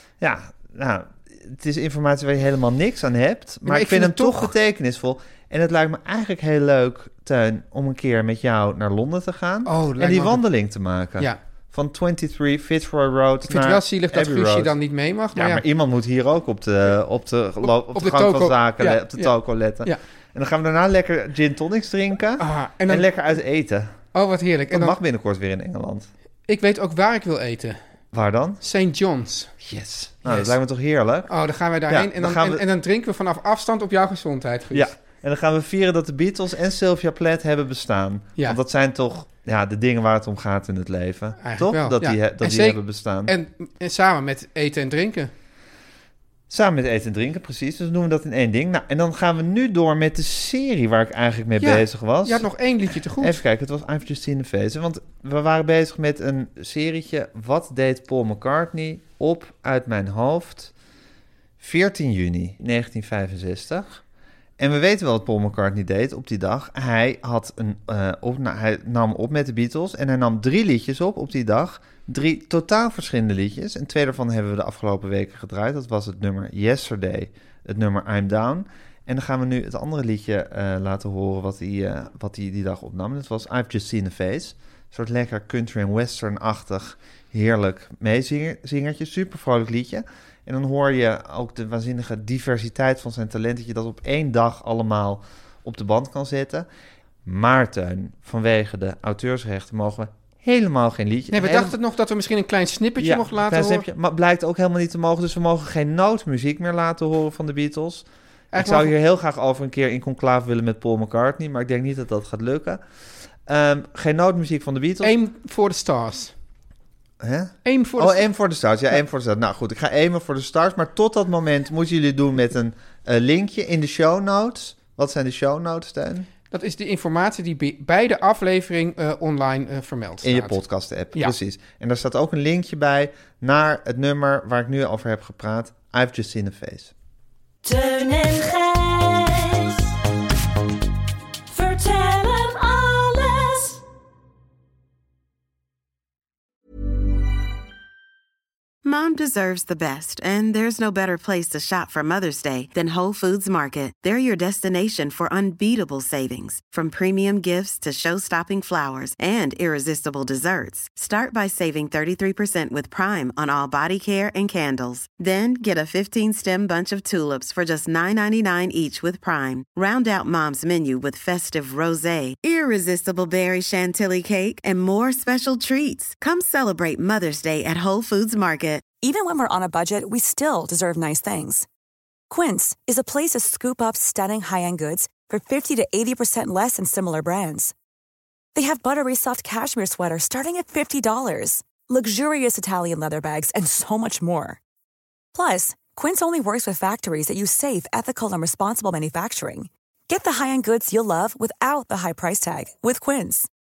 Ja, nou, het is informatie waar je helemaal niks aan hebt. Maar, maar ik, ik vind, vind hem het toch toch- betekenisvol. En het lijkt me eigenlijk heel leuk, Teun, om een keer met jou naar Londen te gaan. Oh, en lijkt die me- wandeling te maken. ja, Van 23 Fitzroy Road ik vind het naar wel zielig dat Abbey Guusje Road. dan niet mee mag. Ja, Maar Oh ja, maar iemand moet hier ook op de, op de, gelo- op op de de gang toko. van zaken, le- Ja, op de ja. toko letten. Ja. En dan gaan we daarna lekker gin tonics drinken en, Ah, en dan, lekker uit eten. oh, wat heerlijk. Dat En dan, mag binnenkort weer in Engeland. ik weet ook waar ik wil eten. Waar dan? St. John's. Yes. Nou, Yes. dat lijkt me toch heerlijk. Oh, dan gaan wij daarheen. Ja, en, dan dan, gaan we- en, en dan drinken we vanaf afstand op jouw gezondheid, Guus. Ja. En dan gaan we vieren dat de Beatles en Sylvia Plath hebben bestaan. Ja. Want dat zijn toch ja, de dingen waar het om gaat in het leven. Eigenlijk toch? wel, Dat ja. die, he- En dat die zeker- hebben bestaan. En, en samen met eten en drinken. Samen met eten en drinken, precies. Dus doen we dat in één ding. Nou, en dan gaan we nu door met de serie waar ik eigenlijk mee Ja, bezig was. Je had nog één liedje te goed. Even kijken, het was I've Just Seen a Face. hè, Want we waren bezig met een serietje... Wat deed Paul McCartney op uit mijn hoofd 14 juni 1965. En we weten wel wat Paul McCartney deed op die dag. Hij, had een, eh, op, nou, hij nam op met de Beatles en hij nam drie liedjes op op die dag. Drie totaal verschillende liedjes. En twee daarvan hebben we de afgelopen weken gedraaid. Dat was het nummer Yesterday, het nummer I'm Down. En dan gaan we nu het andere liedje eh, laten horen wat hij, eh, wat hij die dag opnam. Dat was I've Just Seen a Face. Een soort lekker country en western-achtig, heerlijk meezingertje. Super vrolijk liedje. En dan hoor je ook de waanzinnige diversiteit van zijn talent... dat je dat op één dag allemaal op de band kan zetten. Maar Teun, vanwege de auteursrechten mogen we helemaal geen liedje... Nee, we hele- dachten nog dat we misschien een klein snippertje Ja, mochten een laten klein horen. snapje. Maar blijkt ook helemaal niet te mogen. Dus we mogen geen noodmuziek meer laten horen van de Beatles. Eigenlijk ik zou wel- hier heel graag over een keer in conclave willen met Paul McCartney... maar ik denk niet dat dat gaat lukken. Ehm, geen noodmuziek van de Beatles. Aim for the stars. Hè? Aim for oh, the één voor de start. Ja, één voor de start. Nou goed, ik ga aimen voor de start. Maar tot dat moment moeten jullie het doen met een eh, linkje in de show notes. Wat zijn de show notes, Teun? Dat is de informatie die bij- bij de aflevering eh, online eh, vermeld staat. In je podcast app, Ja. precies. En daar staat ook een linkje bij naar het nummer waar ik nu over heb gepraat. I've just seen a face. Teun en Gijs. Vertel hem alles. Mom deserves the best, and there's no better place to shop for Mother's Day than Whole Foods Market. They're your destination for unbeatable savings, from premium gifts to show-stopping flowers and irresistible desserts. Start by saving 33% with Prime on all body care and candles. Then get a 15-stem bunch of tulips for just $9.99 each with Prime. Round out Mom's menu with festive rosé, irresistible berry chantilly cake, and more special treats. Come celebrate Mother's Day at Whole Foods Market. Even when we're on a budget, we still deserve nice things. Quince is a place to scoop up stunning high-end goods for 50 to 80% less than similar brands. They have buttery soft cashmere sweaters starting at $50, luxurious Italian leather bags, and so much more. Plus, Quince only works with factories that use safe, ethical, and responsible manufacturing. Get the high-end goods you'll love without the high price tag with Quince.